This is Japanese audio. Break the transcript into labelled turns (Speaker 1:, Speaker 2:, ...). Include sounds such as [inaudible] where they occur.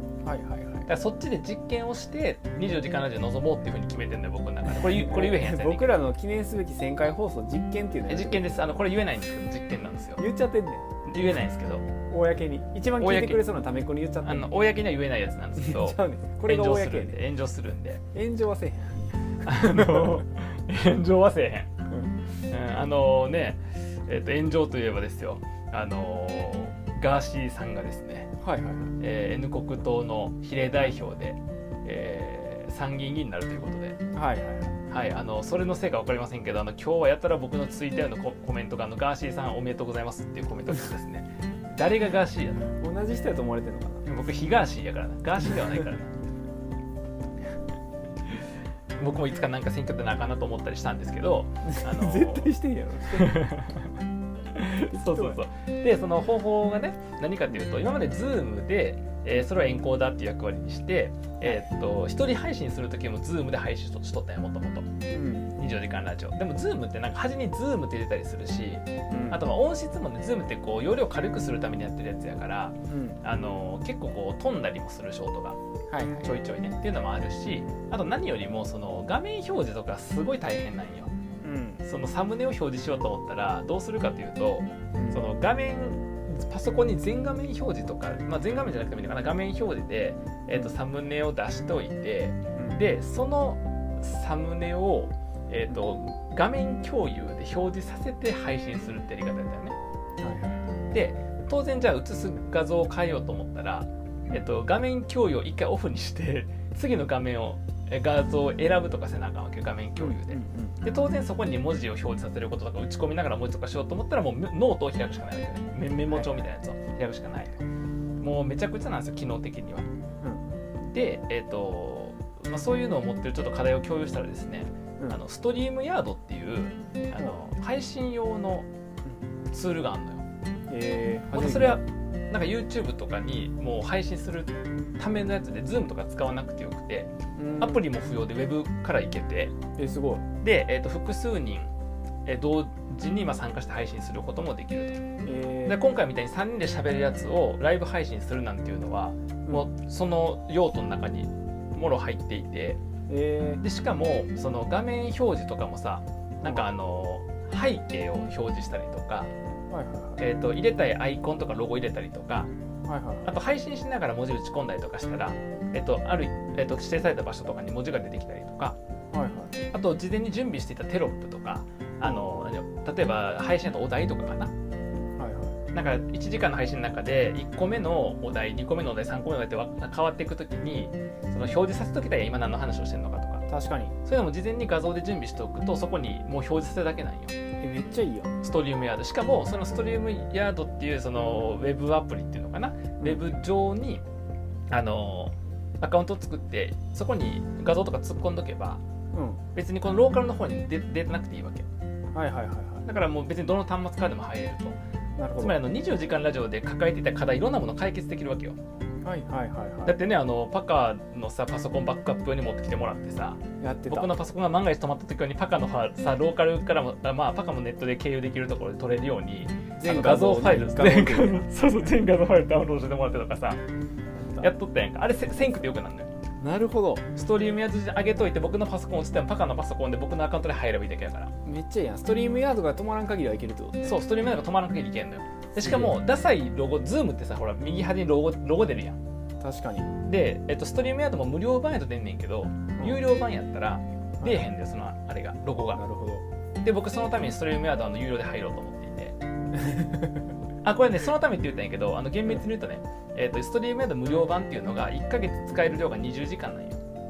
Speaker 1: はいはいはい
Speaker 2: だからそっちで実験をして24時間ラジオ臨もうっていうふうに決めてんだよ僕の中でこれ言うこれ言えへんやつやねんけ
Speaker 1: 僕
Speaker 2: ど
Speaker 1: らの記念すべき1000回放送実験っていうの
Speaker 2: え
Speaker 1: やる
Speaker 2: 実験ですあのこれ言えないんですけど実験なんですよ
Speaker 1: 言っちゃってんねん
Speaker 2: 言えないんですけど
Speaker 1: 公に一番聞いてくれそうなためっこに言っちゃって
Speaker 2: あ
Speaker 1: んね
Speaker 2: の
Speaker 1: ん
Speaker 2: 公には言えないやつなんですけ
Speaker 1: 言 [laughs]
Speaker 2: ど
Speaker 1: っちゃうねんこれ
Speaker 2: 炎
Speaker 1: が
Speaker 2: 上
Speaker 1: 公
Speaker 2: す
Speaker 1: や
Speaker 2: るん
Speaker 1: ね
Speaker 2: で炎上するんで
Speaker 1: ん炎上はせえへん
Speaker 2: あの [laughs] 炎上はせえへん、うんあのねえっ、と炎上といえばですよあのガーシーさんがですね、
Speaker 1: はいはい
Speaker 2: えー N 国党の比例代表で、えー参議院議員になるということで、
Speaker 1: はいはいはい
Speaker 2: はい、あのそれのせいか分かりませんけどあの今日はやったら僕のツイッターへのココメントがあのガーシーさんおめでとうございますっていうコメントが来てですね誰がガーシーやと
Speaker 1: 同じ人やと思われてるのか
Speaker 2: 僕非ガーシーやからなガーシーではない
Speaker 1: [laughs]
Speaker 2: からな僕もいつかなんか選挙でなあかんなと思ったりしたんですけどあの
Speaker 1: な [laughs] 絶対してんやろ
Speaker 2: そう
Speaker 1: [laughs]
Speaker 2: そうそうでその方法がね何かっていうと今まで Zoom で、えーそれはエンコーダーっていう役割にして、えーっと一人配信する時も Zoom で配信しとしとったんやもともと
Speaker 1: うん
Speaker 2: 24時間ラジオでも Zoom ってなんか端に Zoom って出たりするし
Speaker 1: うん
Speaker 2: あとまあ音質もね Zoom ってこう容量軽くするためにやってるやつやから
Speaker 1: うん
Speaker 2: あの結構こう飛んだりもするショートが
Speaker 1: はいはい
Speaker 2: ちょいちょいねっていうのもあるしあと何よりもその画面表示とかすごい大変なんよ
Speaker 1: うん
Speaker 2: そのサムネを表示しようと思ったらどうするかというと
Speaker 1: うん
Speaker 2: その画面パソコンに全画面表示とか、まあ、全画面じゃなくてもいいのかな画面表示で、えー、とサムネを出しといて
Speaker 1: うん
Speaker 2: でそのサムネを、えー、と画面共有で表示させて配信するってやり方だったよね。
Speaker 1: はいはい
Speaker 2: で当然じゃあ映す画像を変えようと思ったら、えっと、画面共有を一回オフにして [laughs] 次の画面をえ画像を選ぶとかせなあかんわけよ画面共有で
Speaker 1: うんうん
Speaker 2: で当然そこに文字を表示させることとか打ち込みながら文字とかしようと思ったらもうメノートを開くしかないわけよねメメモ帳みたいなやつを開くしかないもうめちゃくちゃなんですよ機能的にはでえっと、まあ、そういうのを持ってるちょっと課題を共有したらですね
Speaker 1: うん
Speaker 2: あのストリームヤードっていうあの配信用のツールがあるのよ
Speaker 1: えー
Speaker 2: またそれはなんか YouTube とかにもう配信するためのやつで Zoom とか使わなくてよくてアプ
Speaker 1: リ
Speaker 2: リも不要で Web からいけて
Speaker 1: えすごい
Speaker 2: で、えー、と複数人えー同時にまあ参加して配信することもできると
Speaker 1: え
Speaker 2: で今回みたいに3人で喋るやつをライブ配信するなんていうのはもうその用途の中にもろ入っていて
Speaker 1: え
Speaker 2: でしかもその画面表示とかもさなんかあの背景を表示したりとか、
Speaker 1: ーはいはい
Speaker 2: えー、と入れたいアイコンとかロゴ入れたりとか
Speaker 1: はいはい
Speaker 2: あと配信しながら文字打ち込んだりとかしたら、えっと、ある、えっと、指定された場所とかに文字が出てきたりとか
Speaker 1: はいはい
Speaker 2: あと事前に準備していたテロップとかあの例えば配信だとお題とかかな
Speaker 1: はいはい
Speaker 2: なんか1時間の配信の中で1個目のお題2個目のお題3個目のお題ってわ変わっていくときにその表示させときたい今何の話をしてるのかとか
Speaker 1: 確かに
Speaker 2: そういうのも事前に画像で準備しておくとそこにもう表示させるだけなんよ
Speaker 1: えめっちゃいいよ
Speaker 2: ストリームヤードしかもそのストリームヤードっていうそのウェブアプリっていうのかなウェブ上にあのアカウントを作ってそこに画像とか突っ込んどけば
Speaker 1: う
Speaker 2: 別にこのローカルの方に出出てなくていいわけ
Speaker 1: んはいはいはいは
Speaker 2: だからもう別にどの端末からでも入れる
Speaker 1: いなる
Speaker 2: と
Speaker 1: ほ
Speaker 2: つ
Speaker 1: ど
Speaker 2: まり
Speaker 1: は
Speaker 2: あの24時間ラジオで抱えていた課題いろんなものを解決できるわけよ
Speaker 1: いはいはいは
Speaker 2: だってねあのパカのさパソコンバックアップ用に持ってきてもらってさ
Speaker 1: いやってた
Speaker 2: 僕のパソコンが万が一止まった時にパカのさローカルからもあまあパカもネットで経由できるところで取れるようにあの画像ファイル全画
Speaker 1: 全
Speaker 2: 像そうそう全画像ファイルダウンロードしてもらってとかさ [laughs]
Speaker 1: 画
Speaker 2: やっとったやんかあれせセンクってよくなるのよ
Speaker 1: なるほど
Speaker 2: ストリームやつ上げといて僕のパソコン落ちてもパカのパソコンで僕のアカウントで入ればいいだけやから
Speaker 1: めっちゃいいやんストリームヤードが止まらん限りはいけるってこと
Speaker 2: そうストリームなんか止まらなくていけんのよでしかもダサいロゴズームってさほら右端にロゴロゴ出るやん
Speaker 1: 確かに
Speaker 2: で、えっと、ストリームやとも無料版やと出んねんけど有料版やったら出えへ
Speaker 1: ん
Speaker 2: んだよそのあれがロゴが
Speaker 1: なるほど
Speaker 2: で僕そのためにストリームヤードあの有料で入ろうと思っていてあこれねそのためって言ったんやけどあの厳密に言うとね、えー、とストリームヤード無料版っていうのが1ヶ月使える量が20時間なんよ